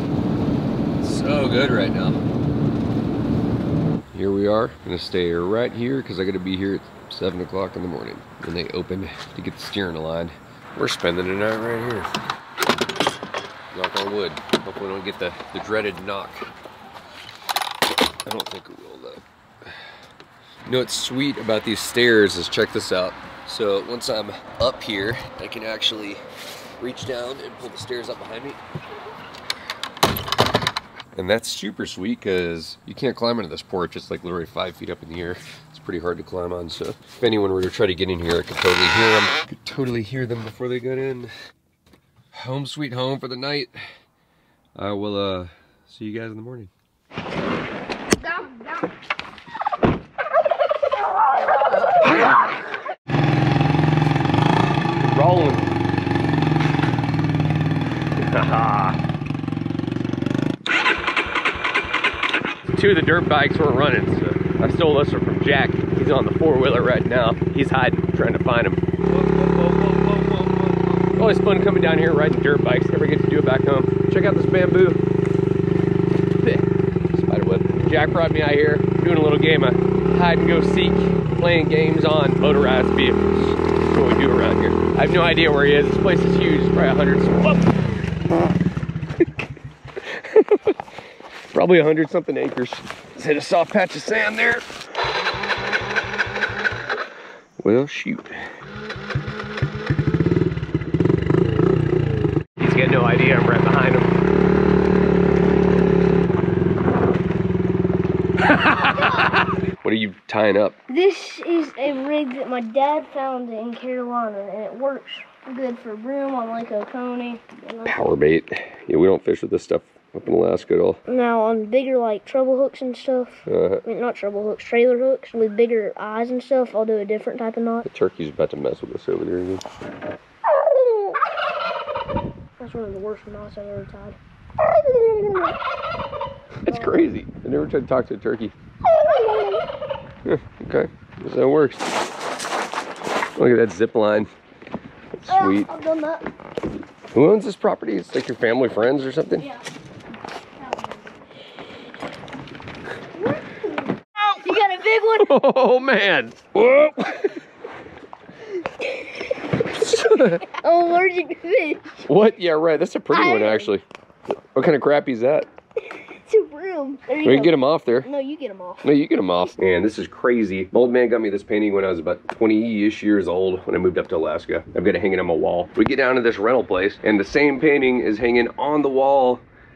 So good right now. Here we are. gonna stay right here because I gotta be here at 7 o'clock in the morning when they open to get the steering aligned. We're spending the night right here. Knock on wood. Hope we don't get the, the dreaded knock. I don't think we will though. You know what's sweet about these stairs is check this out. So once I'm up here, I can actually reach down and pull the stairs up behind me. And that's super sweet because you can't climb into this porch. It's like literally five feet up in the air. It's pretty hard to climb on. So if anyone were to try to get in here, I could totally hear them. I could totally hear them before they got in home sweet home for the night. I will uh, see you guys in the morning. Rolling. Two of the dirt bikes weren't running, so I stole this one from Jack. He's on the four-wheeler right now. He's hiding, trying to find him. Always fun coming down here riding dirt bikes. Never get to do it back home. Check out this bamboo. Spiderweb. Jack brought me out here doing a little game of hide and go seek, playing games on motorized vehicles. That's what we do around here. I have no idea where he is. This place is huge. It's probably 100 probably 100 something acres. Let's hit a soft patch of sand there. Well, shoot. got no idea I'm right behind him. what are you tying up? This is a rig that my dad found in Carolina, and it works good for broom on Lake Oconee. Power bait. Yeah, we don't fish with this stuff up in Alaska at all. Now on bigger like treble hooks and stuff, uh -huh. I mean, not treble hooks, trailer hooks with bigger eyes and stuff, I'll do a different type of knot. The turkey's about to mess with us over there again. That's one of the worst knots I've ever tied. That's crazy. I never tried to talk to a turkey. Okay, how it works. Look at that zip line. That's sweet. Yeah, I've done that. Who owns this property? It's like your family, friends, or something? Yeah. You got a big one? Oh man! Whoa! I'm allergic to fish. What? Yeah, right. That's a pretty I... one, actually. What kind of crap is that? It's a room. There you, get him off there. No, you get him off. No, you get him off. Man, this is crazy. My old man got me this painting when I was about 20-ish years old when I moved up to Alaska. I've got it hanging on my wall. We get down to this rental place, and the same painting is hanging on the wall